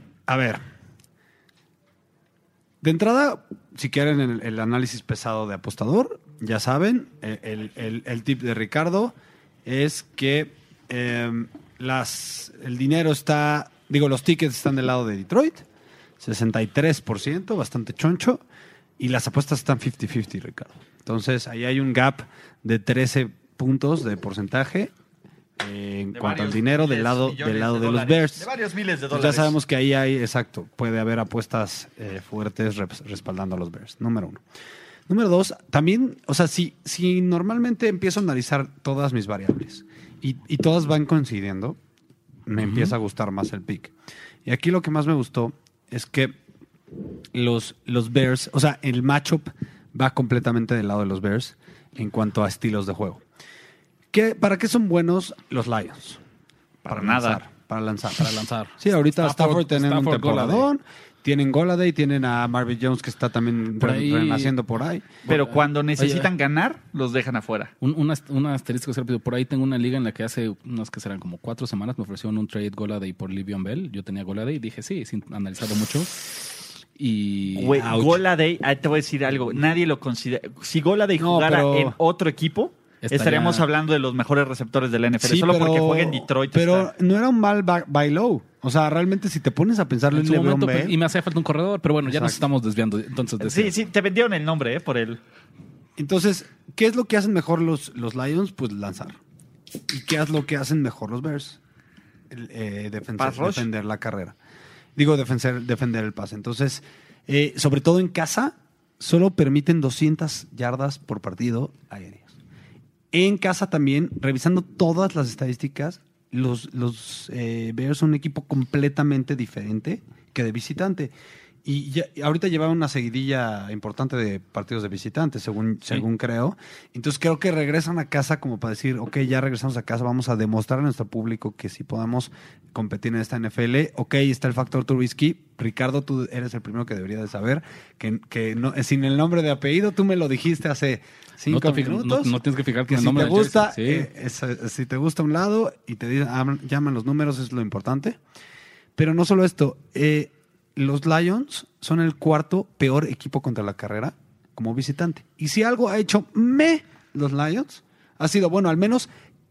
a ver. De entrada, si quieren el, el análisis pesado de apostador, ya saben, eh, el, el- el tip de Ricardo es que eh, las, el dinero está, digo, los tickets están del lado de Detroit, 63%, bastante choncho, y las apuestas están 50-50, Ricardo. Entonces, ahí hay un gap de 13 puntos de porcentaje eh, en De cuanto al varios dinero del miles, lado, millones del lado de, los dólares, Bears. De varios miles de Pues dólares. Ya sabemos que ahí hay, exacto, puede haber apuestas eh, fuertes reps- respaldando a los Bears. Número uno. Número dos, también, o sea, si, si normalmente empiezo a analizar todas mis variables y, y todas van coincidiendo, me empieza a gustar más el pick. Y aquí lo que más me gustó es que los, los Bears, o sea, el matchup va completamente del lado de los Bears en cuanto a estilos de juego. ¿Qué, ¿Para qué son buenos los Lions? Para nada. lanzar, para lanzar, para lanzar. lanzar. Sí, ahorita Stafford, Stafford- tienen un Stafford, Golladay. temporadón, tienen Goladay, tienen a Marvin Jones que está también Por re- ahí- renaciendo por ahí. Pero cuando necesitan ganar, los dejan afuera. Un, un, ast- un asterisco rápido. Por ahí tengo una liga en la que hace unas que serán como cuatro semanas me ofrecieron un trade Goladay por Livion Bell. Yo tenía Goladay y dije sí, sin analizarlo mucho. Y. Güey, Ouch. Goladay, ah, te voy a decir algo, nadie lo considera. Si Goladay No, jugara pero- en otro equipo, Estaría- estaríamos hablando de los mejores receptores de la NFL. Sí, Solo pero- porque juega en Detroit. Pero está- no era un mal ba- buy low. O sea, realmente si te pones a pensarlo En en su LeBron momento, Bell, pues, y me hacía falta un corredor, pero bueno, ya nos Exacto. estamos desviando. Entonces, decía, Sí, sí, te vendieron el nombre, ¿eh? Por él. Entonces, ¿qué es lo que hacen mejor los, los Lions? Pues lanzar. ¿Y qué es lo que hacen mejor los Bears? El, eh, defense- Pass rush. defender la carrera. Digo, defender, defender el pase. Entonces, eh, sobre todo en casa, solo permiten 200 yardas por partido aéreas. En casa también, revisando todas las estadísticas, los, los eh, Bears son un equipo completamente diferente que de visitante. Y ya- y ahorita llevaba una seguidilla importante de partidos de visitantes, según, según creo. Entonces creo que regresan a casa como para decir, ok, ya regresamos a casa, vamos a demostrar a nuestro público que sí podemos competir en esta NFL. Ok, está el factor Trubisky. Ricardo, tú eres el primero que debería de saber que, que no, sin el nombre de apellido, tú me lo dijiste hace no, cinco te fijas- minutos. no, no tienes que fijarte Que en el si nombre te de Jersey. gusta, Sí. eh, es- eh, si te gusta un lado y te dicen, hablan- llaman los números, es lo importante. Pero no solo esto, eh, los Lions son el cuarto peor equipo contra la carrera como visitante. Y si algo ha hecho me los Lions, ha sido, bueno, al menos